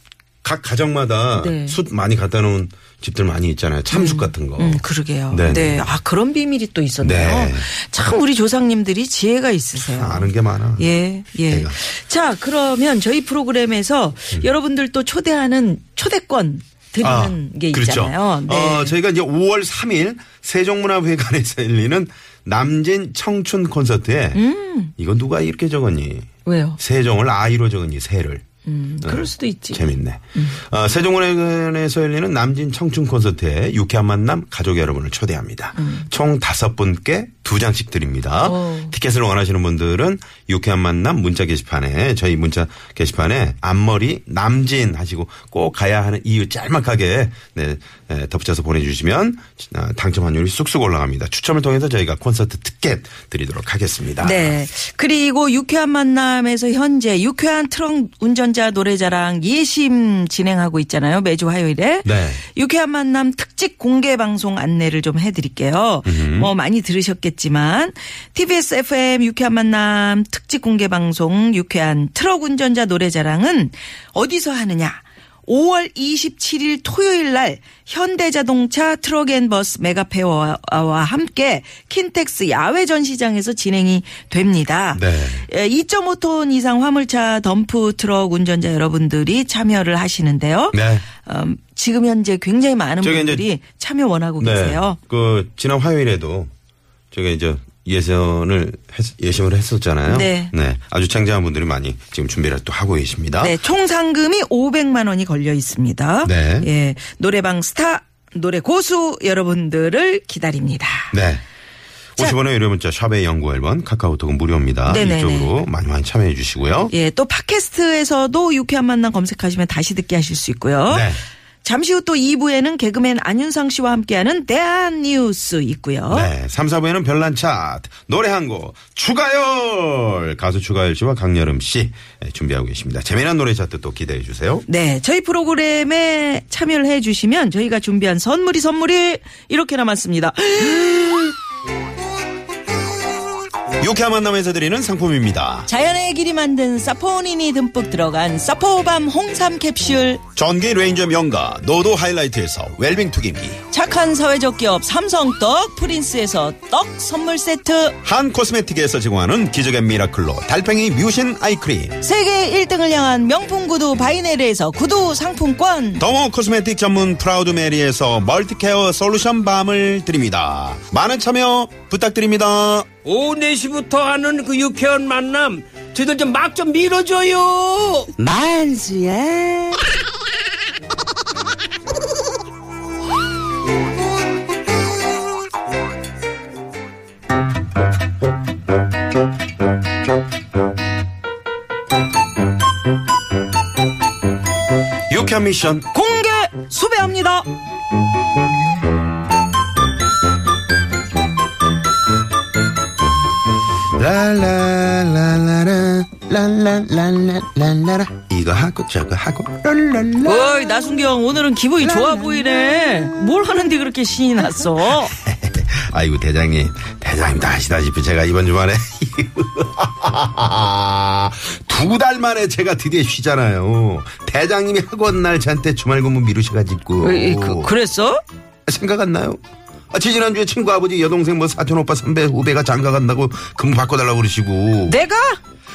각 가정마다 네. 숯 많이 갖다 놓은 집들 많이 있잖아요. 참숯 같은 거. 음, 그러게요. 네. 네. 아, 그런 비밀이 또 있었네요. 네. 참 우리 조상님들이 지혜가 있으세요. 아는 게 많아. 예, 예. 내가. 음. 자, 그러면 저희 프로그램에서 여러분들 또 초대하는 초대권 드리는 게 있잖아요. 네. 아, 그렇죠. 어, 저희가 이제 5월 3일 세종문화회관에서 열리는 남진 청춘 콘서트에 음. 이건 누가 이렇게 적었니? 왜요? 음, 세종을 아이로 적었니? 새를. 그럴 수도 있지. 음. 재밌네. 어, 세종문화회관에서 열리는 남진 청춘 콘서트에 유쾌한 만남 가족 여러분을 초대합니다. 음. 총 다섯 분께 두 장씩 드립니다. 티켓을 원하시는 분들은 유쾌한 만남 문자 게시판에 저희 문자 게시판에 앞머리 남진 하시고 꼭 가야 하는 이유 짤막하게 네, 에, 덧붙여서 보내주시면 어, 당첨 확률이 쑥쑥 올라갑니다. 추첨을 통해서 저희가 콘서트 티켓 드리도록 하겠습니다. 네. 그리고 유쾌한 만남에서 현재 유쾌한 트럭 운전자 노래자랑 예심 진행하고 있잖아요. 매주 화요일에. 네. 유쾌한 만남 특집 공개 방송 안내를 좀 해드릴게요. 뭐 많이 들으셨겠지만 TBS FM 유쾌한 만남 특집 공개 방송 유쾌한 트럭 운전자 노래자랑은 어디서 하느냐. 5월 27일 토요일 날 현대자동차 트럭앤버스 메가페어와 함께 킨텍스 야외 전시장에서 진행이 됩니다. 네. 예, 2.5톤 이상 화물차 덤프 트럭 운전자 여러분들이 참여를 하시는데요. 네. 음, 지금 현재 굉장히 많은 저기 이제- 분들이 참여 원하고 계세요. 그 지난 화요일에도 제가 이제 예선을 했- 예심을 했었잖아요. 네. 아주 창작한 분들이 많이 지금 준비를 또 하고 계십니다. 네, 총 상금이 500만 원이 걸려 있습니다. 아. 네. 예, 노래방 스타 노래 고수 여러분들을 기다립니다. 네. 자. 50원의 유료 문자 샵의 연구 앨범 카카오톡은 무료입니다. 네네네. 이쪽으로 많이 많이 참여해 주시고요. 예, 또 팟캐스트에서도 유쾌한 만남 검색하시면 다시 듣게 하실 수 있고요. 네. 잠시 후 또 2부에는 개그맨 안윤상 씨와 함께하는 대한 뉴스 있고요. 네. 3, 4부에는 별난 차트, 노래 한 곡, 추가열! 가수 추가열 씨와 강여름 씨 네, 준비하고 계십니다. 재미난 노래 차트 또 기대해 주세요. 네, 저희 프로그램에 참여를 해 주시면 저희가 준비한 선물이 선물이 이렇게 남았습니다. 유쾌한 만남에서 드리는 상품입니다. 자연의 길이 만든 사포닌이 듬뿍 들어간 사포밤 홍삼 캡슐, 전기 레인저 명가, 노도 하이라이트에서 웰빙 투기미. 착한 사회적 기업 삼성떡 프린스에서 떡 선물 세트, 한 코스메틱에서 제공하는 기적의 미라클로 달팽이 뮤신 아이크림 세계 1등을 향한 명품 구두 바이네르에서 구두 상품권, 더모 코스메틱 전문 프라우드 메리에서 멀티케어 솔루션 밤을 드립니다 많은 참여 부탁드립니다 오후 4시부터 하는 그 유쾌한 만남 저희들 좀 막 좀 밀어줘요 유쾌한 미션 공개 수배합니다. 랄랄랄라라 랄랄랄라라 이거 하고 저거 하고 어이, 나순경, 오늘은 기분이 좋아 보이네. 뭘 하는데 그렇게 신이 났어? 아이고 대장님 대장님 다 아시다시피 제가 이번 주말에 두 달 만에 제가 드디어 쉬잖아요 대장님이 학원 날 저한테 주말 근무 미루셔가지고 에이, 그, 그랬어? 생각 안 나요? 아, 지난주에 친구 아버지 여동생 뭐 사촌 오빠 선배 후배가 장가 간다고 근무 바꿔달라고 그러시고 내가?